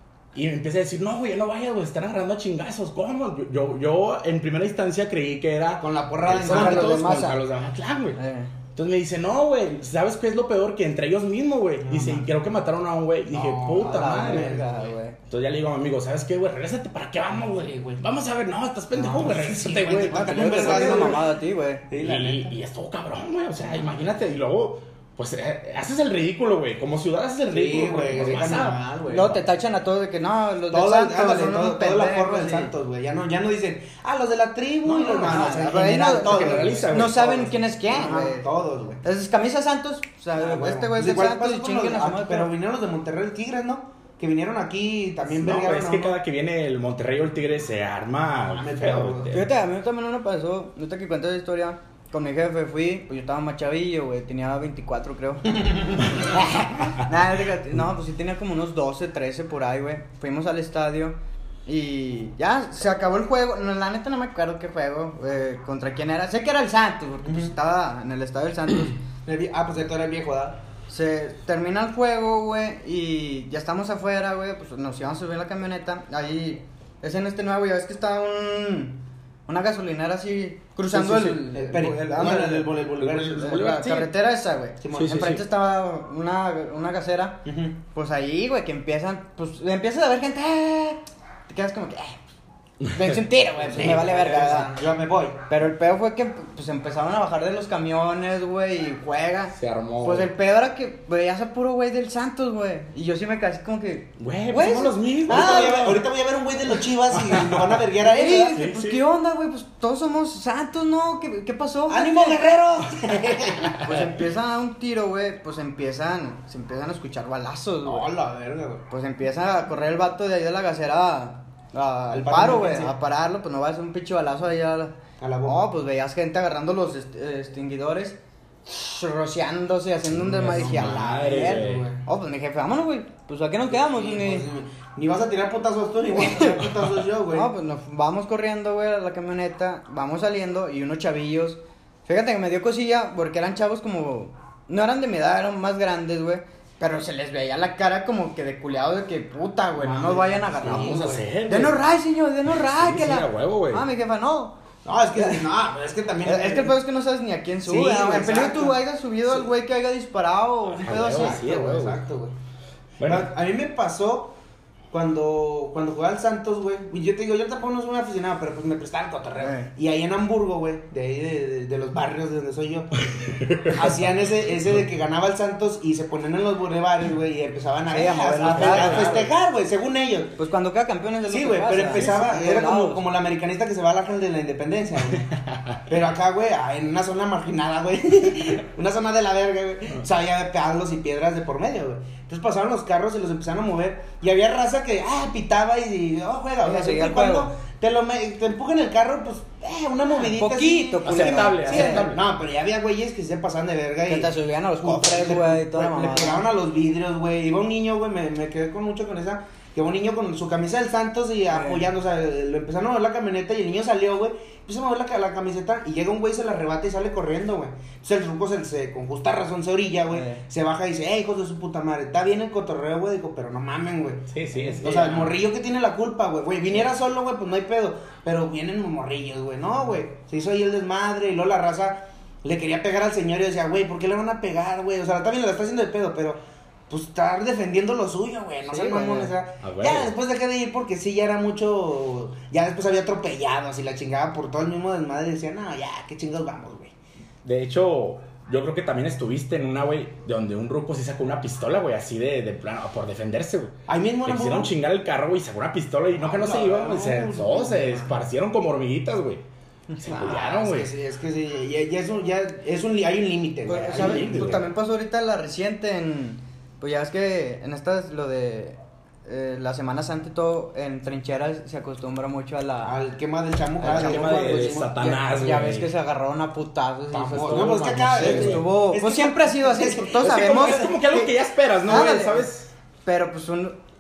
Y me empieza a decir, no, güey, no vayas, güey, están agarrando a chingazos, ¿cómo? Yo, yo, yo, en primera instancia creí que era... Con la porra de ah. el Contra Santos. los Santos de Maza. contra los de Mazatlán, güey. Eh, Entonces me dice, no, güey, ¿sabes qué es lo peor? Que entre ellos mismos, güey. dice, y creo que mataron a un güey. Dije, No, puta a la madre. verga, güey. Entonces ya le digo a mi amigo, ¿sabes qué, güey? Regrésate, ¿para qué vamos, güey? Vamos a ver, no, estás pendejo, No, güey, sí, regrésate, güey, güey. te va a Tácale caer un un vergazo, Estás vergazo, güey". mamada a ti, güey. Sí, la Y, neta. y estuvo cabrón, güey, o sea, imagínate. Y luego pues eh, haces el ridículo, güey. Como ciudad haces el Sí, ridículo, güey. güey, Pues, deja vas a- normal, güey. Luego te tachan a todos de que no, los del Todo la, Santos ándale, son todo, unos toda la pendejos, porra del y- Santos, güey. Ya no, ya no dicen, ah, los de la tribu. No, y los- no, no, o sea, no, en no, general, no, todos, se generaliza, güey, No saben todos. quién es quién, Ajá, güey. Todos, güey. Entonces, camisa Santos, o sea, Ah, güey. este güey es el Igual Santos y pasó con los- chinguen a ah, su madre. Pero vinieron los de Monterrey, el Tigres, ¿no? Que vinieron aquí y también No, vergaron es a que uno. cada que viene el Monterrey o el Tigre se arma. Mames, feo, pero- güey. Fíjate, a mí también no me pasó. Ahorita que cuento esa historia, con mi jefe fui, pues yo estaba más chavillo, güey. Tenía 24, creo. Nah, fíjate, no, pues sí tenía como unos 12, 13 por ahí, güey. Fuimos al estadio y ya se acabó el juego. No, la neta no me acuerdo qué juego, eh, contra quién era. Sé que era el Santos, porque pues Ujú. estaba en el estadio del Santos. El vie- Ah, pues de todo era el viejo, ¿verdad? Se termina el juego, güey, y ya estamos afuera, güey, pues nos íbamos a subir la camioneta. Ahí es en este nuevo, ya ves que está un, una gasolinera así cruzando Sí, sí, sí. el, El peri- el- no, ándale, el- el- el- el- la el- Boulevard, sí. carretera esa, güey. Simón. Sí, sí, Enfrente sí. estaba una, una gasera. Ujú. Pues ahí, güey, que empiezan, pues empiezas a ver gente, ¡ah! te quedas como que, eh, ven un tiro, güey, pues, me vale verga, ¿verdad? Yo me voy. Pero el pedo fue que pues empezaron a bajar de los camiones, güey, y juega. Se armó, Pues güey. el pedo era que veías a puro güey del Santos, güey. Y yo sí me quedé así como que. Güey, pues somos los mismos. Ahorita Ah, voy a ver- güey. Ahorita voy a ver un güey de los chivas y lo van a verguiar a Ey, él. ¿verdad? dije, pues sí. qué onda, güey, pues todos somos Santos, ¿no? ¿Qué, qué pasó? güey? ¡Ánimo, guerrero! Pues empiezan a dar un tiro, güey, pues empiezan, se empiezan a escuchar balazos, güey. No, la verga, güey. Pues empieza a correr el vato de ahí de la gasera a- a- al Al paro, paro de güey, emergencia. a pararlo, pues no va a ser un pinche balazo ahí a la... A la bomba. No, pues veías gente agarrando los est- eh, extinguidores, rociándose, haciendo un Chinga desmadre, su dije, a la madre, verga, güey. Oh, pues mi jefe, vámonos, güey, pues aquí nos quedamos, ni... Pues, Ni vas a tirar putazos tú, ni voy a tirar putazos yo, güey. No, pues nos vamos corriendo, güey, a la camioneta, vamos saliendo y unos chavillos. Fíjate que me dio cosilla porque eran chavos como. No eran de mi edad, eran más grandes, güey. Pero se les veía la cara como que de culeado de que puta, güey, no nos vayan a agarrar. vamos a hacer, güey. Denos ray, señor, denos ray, Sí, que sí, la. a huevo, güey. Ah, mi jefa, no. No, es que, no, es que también. Es es que el pedo es que no sabes ni a quién sube. Sí, ah, güey, en peligro exacto. tú hayas subido al Sí. güey que haya disparado o un Ah, pedo así. huevo, sí, Exacto, güey, güey. exacto, güey. Bueno. A- A mí me pasó cuando, cuando jugaba al Santos, güey. Y yo te digo, yo tampoco no soy un aficionado, pero pues me prestaba el cotorreo. Eh. Y ahí en Hamburgo, güey, de ahí de, de- de los barrios de donde soy yo, hacían ese, ese de que ganaba el Santos y se ponían en los bulevares, güey, y empezaban a, Sí, a mover a- la a- cara, a festejar, güey, según ellos. Pues cuando queda campeón es lo Sí, que güey, pasa. pero empezaba, Sí, sí, era todos como, lados. como la americanista que se va a la gente de la independencia, güey. Pero acá, güey, ah, en una zona marginada, güey. una zona de la verga, güey. O sea, había palos y piedras de por medio, güey. Entonces pasaron los carros y los empezaron a mover. Y había raza que, ah, pitaba y, y, oh, juega. O sea, Sí, siempre seguía y el cuando juego. te, lo me- te empujan el carro, pues, eh, una movidita. Poquito, pues, así. culero. Aceptable, Sí, aceptable. No, pero ya había güeyes que se pasaban de verga Que y. te subían a los cofres, pues, Le- güey, y toda la le- mamada. Le pegaron a los vidrios, güey. Iba un niño, güey, me, me quedé con mucho con esa. Que iba un niño con su camisa del Santos y apoyando, o sea, lo empezaron a mover la camioneta y el niño salió, güey. Empezó a mover la, ca- la camiseta y llega un güey, se la arrebata y sale corriendo, güey. Entonces el truco se, se- con justa razón se orilla, güey. Eh. Se baja y dice, eh, hijos de su puta madre, está bien el cotorreo, güey. Digo, pero no mamen, güey. Sí, sí, sí. O sea, el morrillo que tiene la culpa, güey. Güey, viniera solo, güey, pues no hay pedo. Pero vienen morrillos, güey. No, güey. Se hizo ahí el desmadre y luego la raza le quería pegar al señor y decía, güey, ¿por qué le van a pegar, güey? O sea, también la está haciendo de pedo, pero pues estar defendiendo lo suyo, güey. No Sí, sean güey. mamones, o sea, Ah, güey. Ya después dejé de ir porque sí, ya era mucho. Ya después había atropellados y la chingada por todo el mismo desmadre. Y decía, no, ya, qué chingados vamos, güey. De hecho, yo creo que también estuviste en una, güey, donde un ruco sí sacó una pistola, güey, así de, de plano, por defenderse, güey. Ahí mismo Le era quisieron chingar el carro, güey, sacó una pistola y no que no se iba, güey, se, no, se esparcieron como hormiguitas, güey. Se Ah, culiaron, es güey. que sí, es que sí, ya, ya es un, ya es un, li- hay un límite, güey. Pues, hay un ¿sabes? límite, Pues, güey. también pasó ahorita la reciente en... Pues ya es que en estas lo de... eh, la Semana Santa y todo en trincheras se acostumbra mucho a la... Al quema del chamuco. al al chamuco, tema chamuco, de- pues, de sí, Satanás. ya, güey. ya ves que se agarraron a putazos y Vamos, eso no, pues, que acá- mamoncete, es que- estuvo- es pues que- siempre ha sido así, es que- todos Es que sabemos. Ah, como, es como que algo que ya esperas, ¿no, güey? Ándale. ¿Sabes? Pero pues un...